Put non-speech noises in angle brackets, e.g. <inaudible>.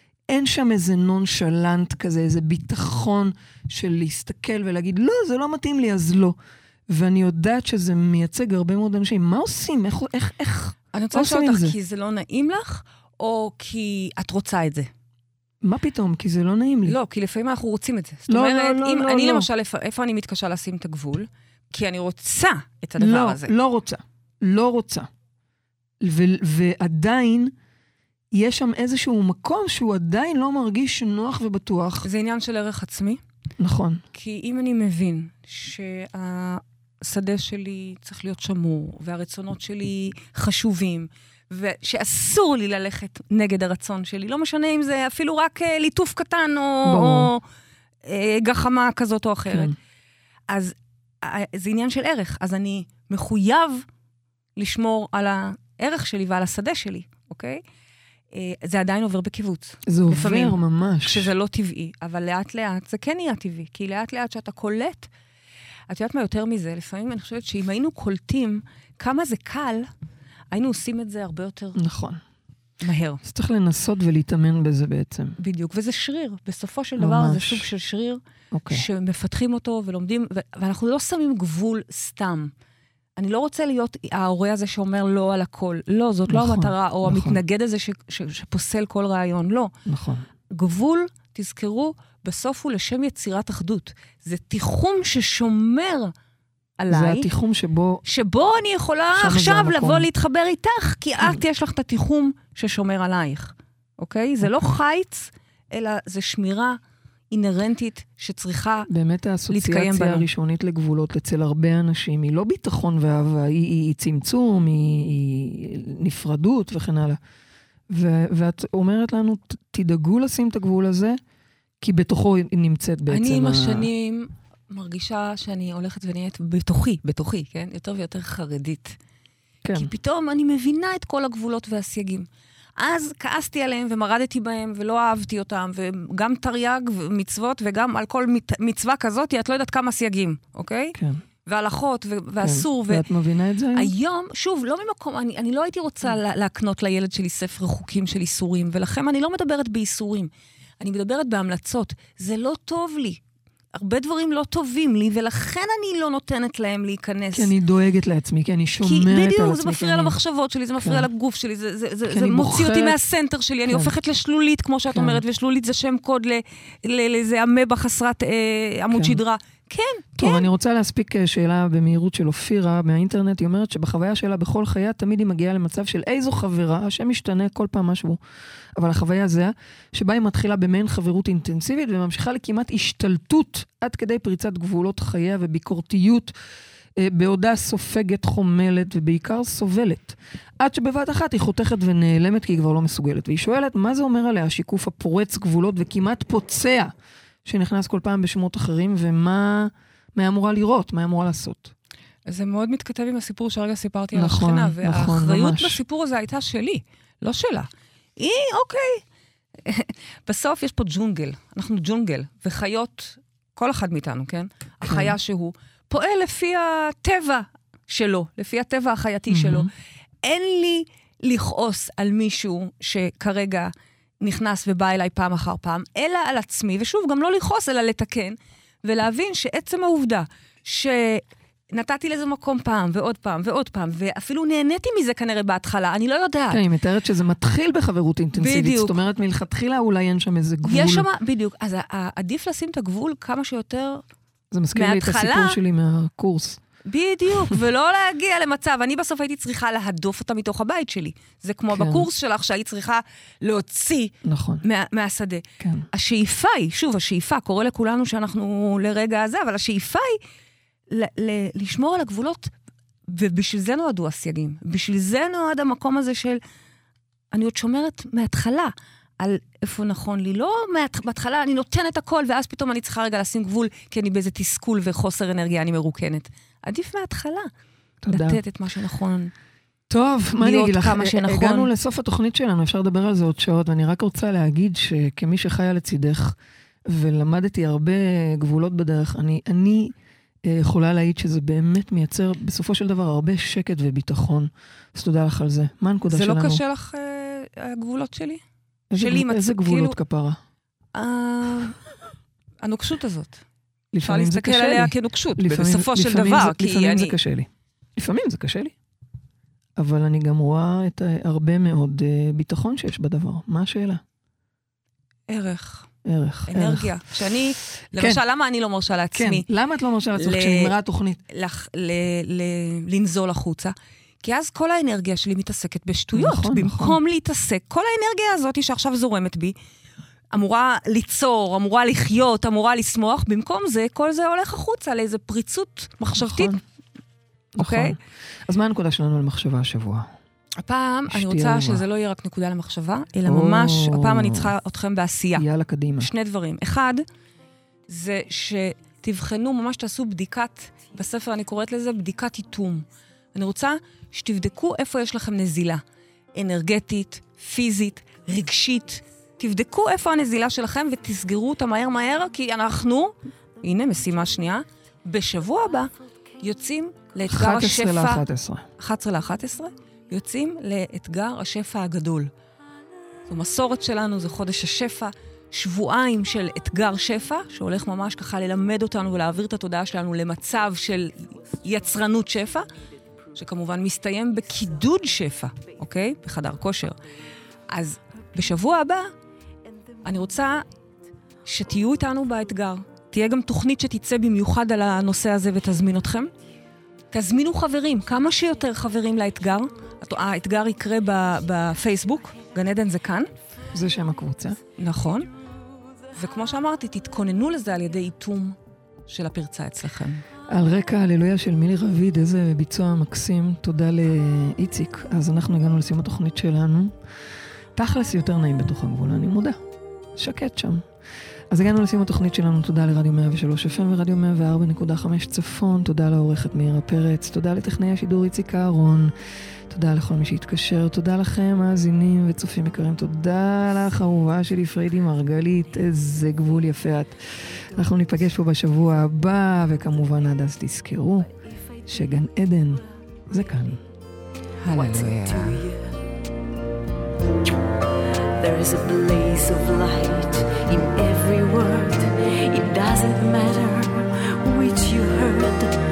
אין שם איזה נונשלנט כזה, איזה ביטחון של להסתכל ולהגיד, לא, זה לא מתאים לי, אז לא. ואני יודעת שזה מייצג הרבה מאוד אנשים. מה עושים? איך... איך, איך אני רוצה מה לשאול עושים עם אותך, זה? כי זה לא נעים לך, או כי את רוצה את זה? מה פתאום? כי זה לא נעים לי. לא, כי לפעמים אנחנו רוצים את זה. זאת לא, לא, אומרת, לא, אם לא, אני לא. למשל, איפה- איפה אני מתקשה לשים את הגבול? כי אני רוצה את הדבר לא, הזה. לא רוצה. לא רוצה. ו, ועדיין, יש שם איזשהו מקום שהוא עדיין לא מרגיש נוח ובטוח. זה עניין של ערך עצמי, נכון. כי אם אני מבין שהשדה שלי צריך להיות שמור, והרצונות שלי חשובים, ושאסור לי ללכת נגד הרצון שלי, לא משנה אם זה אפילו רק אה, ליטוף קטן או, ברור. או אה, גחמה כזאת או אחרת. כן. אז אה, זה עניין של ערך, אז אני מחויב לשמור על הערך שלי ועל השדה שלי, אוקיי? אה, זה עדיין עובר בקיבוץ, זה עובר לפעמים, ממש. כשזה לא טבעי, אבל לאט-לאט זה כן נהיה טבעי, כי לאט-לאט שאתה קולט, את יודעת מה יותר מזה? לפעמים אני חושבת שאם היינו קולטים כמה זה קל, היינו עושים את זה הרבה יותר נכון. מהר. אז צריך לנסות ולהתאמן בזה בעצם. בדיוק, וזה שריר. בסופו של דבר זה ממש. סוג של שריר אוקיי. שמפתחים אותו ולומדים, ו- ואנחנו לא שמים גבול סתם. אני לא רוצה להיות ההורה הזה שאומר לא על הכל. לא, זאת לא נכון, המטרה, או נכון. המתנגד הזה ש, ש, שפוסל כל רעיון. לא. נכון. גבול, תזכרו, בסוף הוא לשם יצירת אחדות. זה תיחום ששומר זה עליי, התיחום שבו... שבו אני יכולה שם זה עכשיו המקום. כן. לבוא להתחבר איתך, כי את, יש לך את התיחום ששומר עלייך, אוקיי? זה לא חיץ, אלא זה שמירה אינהרנטית שצריכה באמת להתקיים האסוציאציה בנו. הראשונית לגבולות אצל הרבה אנשים היא לא ביטחון ואהבה, היא, היא, היא צמצום, היא, היא נפרדות וכן הלאה. ו, ואת אומרת לנו, "ת- תדאגו לשים את הגבול הזה, כי בתוכו היא נמצאת בעצם. אני עם ה- השנים מרגישה שאני הולכת ונהיית בתוכי, בתוכי, כן? יותר ויותר חרדית. כן, כי פתאום אני מבינה את כל הגבולות והסייגים. אז כעסתי עליהם ומרדתי בהם ולא אהבתי אותם, וגם תרי"ג ומצוות וגם על כל מת- מצווה כזאת, את לא יודעת כמה סייגים, אוקיי? כן. והלכות ו- ואסור. כן. ואת מבינה את זה? כן. היום? היום, שוב, לא ממקום, אני, אני לא הייתי רוצה לה- להקנות לילד שלי ספר חוקים של איסורים, ולכן אני לא מדברת באיסורים, אני מדברת בהמלצות. זה לא טוב לי. הרבה דברים לא טובים לי, ולכן אני לא נותנת להם להיכנס. כי אני דואגת לעצמי, כי אני שומרת כי על עצמי. בדיוק, זה כי מפריע אני- למחשבות שלי, זה מפריע לגוף שלי, זה, זה, זה, כי זה אני מוציא אותי בוחרת- מהסנטר שלי, אני כן. הופכת לשלולית, כמו שאת כן. אומרת, ושלולית זה שם קוד ל- ל- לאיזה אמבה חסרת אה, עמוד כן. שדרה. כן, טוב, כן. אני רוצה להספיק אה, שאלה במהירות של אופירה מהאינטרנט. היא אומרת שבחוויה שלה בכל חייה תמיד היא מגיעה למצב של איזו חברה, השם משתנה כל פעם משהו, אבל החוויה זהה, שבה היא מתחילה במעין חברות אינטנסיבית וממשיכה לכמעט השתלטות עד כדי פריצת גבולות חייה וביקורתיות. אה, בעודה סופגת, חומלת ובעיקר סובלת. עד שבבת אחת היא חותכת ונעלמת כי היא כבר לא מסוגלת. והיא שואלת, מה זה אומר עליה השיקוף הפורץ גבולות וכמעט פוצע שנכנס כל פעם בשמות אחרים, ומה מה היא אמורה לראות, מה היא אמורה לעשות. זה מאוד מתכתב עם הסיפור שהרגע סיפרתי על נכון, השכנה, נכון, והאחריות ממש. בסיפור הזה הייתה שלי, לא שלה. היא, אוקיי. בסוף יש פה ג'ונגל, אנחנו ג'ונגל, וחיות, כל אחד מאיתנו, כן? החיה שהוא, פועל לפי הטבע שלו, לפי הטבע החייתי שלו. אין לי לכעוס על מישהו שכרגע נכנס ובא אליי פעם אחר פעם, אלא על עצמי, ושוב, גם לא לכעוס, אלא לתקן, ולהבין שעצם העובדה שנתתי לזה מקום פעם, ועוד פעם, ועוד פעם, ואפילו נהניתי מזה כנראה בהתחלה, אני לא יודעת. כן, היא מתארת שזה מתחיל בחברות אינטנסיבית. בדיוק. זאת אומרת, מלכתחילה אולי אין שם איזה גבול. יש שם, בדיוק, אז ה- ה- עדיף לשים את הגבול כמה שיותר זה מזכיר לי את מההתחלה- הסיפור שלי מהקורס. בדיוק, <laughs> ולא להגיע למצב, אני בסוף הייתי צריכה להדוף אותה מתוך הבית שלי. זה כמו כן. בקורס שלך שהיית צריכה להוציא נכון, מה, מהשדה. כן. השאיפה היא, שוב, השאיפה, קורה לכולנו שאנחנו לרגע הזה, אבל השאיפה היא ל- ל- לשמור על הגבולות, ובשביל זה נועדו הסייגים. בשביל זה נועד המקום הזה של, אני עוד שומרת מההתחלה על איפה נכון לי. לא מהת- בהתחלה אני נותנת הכל, ואז פתאום אני צריכה רגע לשים גבול, כי אני באיזה תסכול וחוסר אנרגיה, אני מרוקנת. עדיף מההתחלה תודה. לתת את מה שנכון. טוב, מה אני להיות אגיד לך? אה, כמה שנכון. הגענו לסוף התוכנית שלנו, אפשר לדבר על זה עוד שעות, ואני רק רוצה להגיד שכמי שחיה לצידך, ולמדתי הרבה גבולות בדרך, אני, אני אה, יכולה להעיד שזה באמת מייצר בסופו של דבר הרבה שקט וביטחון. אז תודה לך על זה. מה הנקודה זה שלנו? לא קשה לך, אה, הגבולות שלי? איזה שלי גבול- מצ- כאילו, איזה גבולות כפרה? אה, הנוקשות הזאת. אפשר לפעמים זה להסתכל קשה עליה לי. כנוקשות, לפעמים- בסופו של לפעמים דבר, זה- כי לפעמים זה אני... קשה לי. לפעמים זה קשה לי. אבל אני גם רואה את ה- הרבה מאוד אה, ביטחון שיש בדבר. מה השאלה? ערך, ערך. כן. ערך. אנרגיה. שאני, למשל, למה אני לא מרשה כן, לעצמי למה את לא מרשה לעצמך ל- כשנגמרה התוכנית? לח- ל- ל- לנזול החוצה? כי אז כל האנרגיה שלי מתעסקת בשטויות. נכון, נכון. במקום להתעסק, כל האנרגיה הזאת שעכשיו זורמת בי, אמורה ליצור, אמורה לחיות, אמורה לשמוח, במקום זה, כל זה הולך החוצה לאיזו פריצות מחשבתית. נכון. אוקיי? נכון. אז מה הנקודה שלנו על מחשבה השבוע? הפעם אני שתהיה רוצה רגועה. שזה לא יהיה רק נקודה למחשבה, אלא או. ממש, הפעם אני צריכה אתכם בעשייה. יאללה, קדימה. שני דברים. אחד, זה שתבחנו, ממש תעשו בדיקת, בספר אני קוראת לזה בדיקת איתום. אני רוצה שתבדקו איפה יש לכם נזילה. אנרגטית, פיזית, רגשית. תבדקו איפה הנזילה שלכם ותסגרו אותה מהר מהר, כי אנחנו, הנה משימה שנייה, בשבוע הבא יוצאים לאתגר 11 השפע... ל-11. 11 ל-11, יוצאים לאתגר השפע הגדול. זו מסורת שלנו, זה חודש השפע, שבועיים של אתגר שפע, שהולך ממש ככה ללמד אותנו ולהעביר את התודעה שלנו למצב של יצרנות שפע, שכמובן מסתיים בקידוד שפע, אוקיי? בחדר כושר. אז בשבוע הבא, אני רוצה שתהיו איתנו באתגר. תהיה גם תוכנית שתצא במיוחד על הנושא הזה ותזמין אתכם. תזמינו חברים, כמה שיותר חברים לאתגר. הת- האתגר יקרה ב- בפייסבוק, גן עדן זה כאן. זה שם הקבוצה. נכון. וכמו שאמרתי, תתכוננו לזה על ידי איתום של הפרצה אצלכם. על רקע הללויה של מילי רביד, איזה ביצוע מקסים. תודה לאיציק. אז אנחנו הגענו לסיום התוכנית שלנו. תכלס יותר נעים בתוך הגבול, אני מודה. שקט שם. אז הגענו לסיום התוכנית שלנו, תודה לרדיו 103 FM ורדיו 104.5 צפון, תודה לעורכת מאירה פרץ, תודה לטכנאי השידור איציק אהרון, תודה לכל מי שהתקשר, תודה לכם, מאזינים וצופים יקרים, תודה לך, אהובה שלי, פריידי מרגלית, איזה גבול יפה את. אנחנו ניפגש פה בשבוע הבא, וכמובן עד אז תזכרו שגן עדן זה כאן. הללויה. There is a blaze of light in every word. It doesn't matter which you heard,